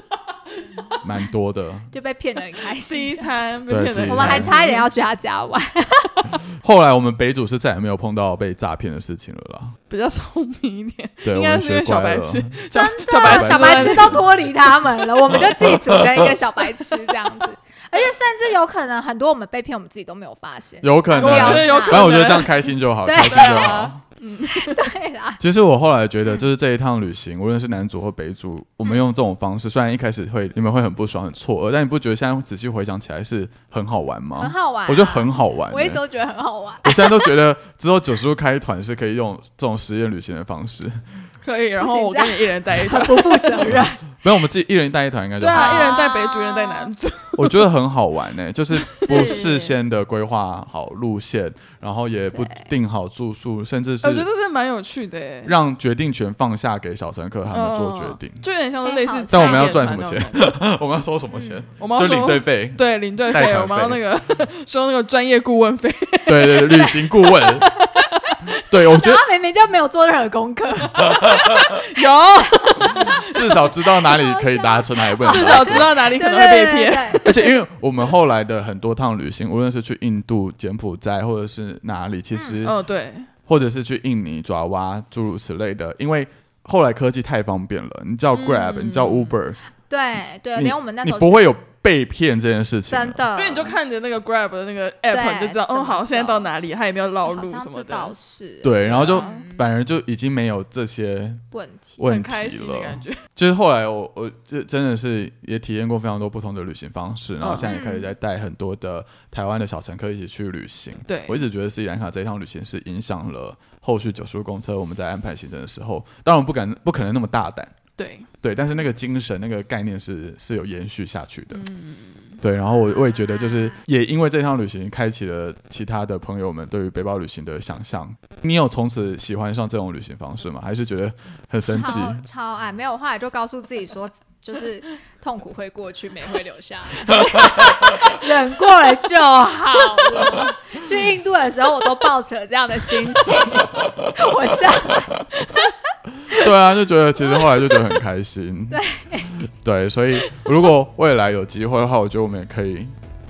蛮多的。就被骗得很开第心一。餐被 对骗自己的，我们还差一点要去他家玩，后来我们北主是再也没有碰到被诈骗的事情了啦。 比较聪明一点，对，应我该们是因为学小乖白了。痴，小真 的小白痴，啊小白痴都脱离他们了，我们就自己组成一个小白痴这样 子。而且甚至有可能很多我们被骗，我们自己都没有发现。有可能，我觉得有可能。反正我觉得这样开心就好，对开心就啊好。对啦，其实我后来觉得，就是这一趟旅行，无论是男主或北主，我们用这种方式，虽然一开始会你们会很不爽、很错愕，但你不觉得现在仔细回想起来是很好玩吗？很好玩啊。哦我觉得很好玩、我一直欸都觉得很好玩。我现在都觉得之后九叔开团是可以用这种实验旅行的方式，可以，然后我跟你一人带一很团。不负责任，不然我们自己一人带一团应该就 对好啊，了。一人带北主，一人带南主，我觉得很好玩呢、就是不是事先的规划好路线，然后也不对定好住宿，甚至我觉得是这是蛮有趣的欸耶。让决定权放下给小乘客他们嗯做决 定。哎就有点像是类似。但我们要赚什么钱钱？我们要收什么钱？我们要就领收队费。对领队带费，团我们要那个 收那个专业顾问费。 对对对，旅行顾 问。对，我觉然得后明明就没有做任何功课，有，至少知道哪里可以搭车，哪里不能 至搭少车。知道哪里对可对能会对被对骗。对，而且，因为我们后来的很多趟旅行，无论是去印度、柬埔寨，或者是哪里，其实、哦嗯，对，或者是去印尼、爪哇，诸如此类的，因为后来科技太方便了，你叫 Grab，、嗯你叫 Uber，对对，你连我们那你头不会有被骗这件事情。真，的，因为你就看着那个 Grab 的那个 app，对你就知道，怎哦，么好，走现在到哪里，他也没有绕好路像什么这的倒，是对，然后就啊反而就已经没有这些问题，问很题开心的了感觉。就是后来我我就真的是也体验过非常多不同的旅行方式，然后现在也开始在带很多的台湾的小乘客一起去旅行。对，我一直觉得斯里兰卡这一趟旅行是影响了后续九叔公车我们在安排行程的时候，当然我不敢不可能那么大胆，对， 对，但是那个精神那个概念是是有延续下去的。对，然后我我也觉得，就是也因为这趟旅行，开启了其他的朋友们对于背包旅行的想象。你有从此喜欢上这种旅行方式吗？还是觉得很神奇？超超爱，没有，我后来就告诉自己说，就是痛苦会过去，美会留下来，忍过了就好了。去印度的时候，我都抱持了这样的心情， 我下 对啊，就觉得其实后来就觉得很开心。 对，所以如果未来有机会的话，我觉得我们也可以。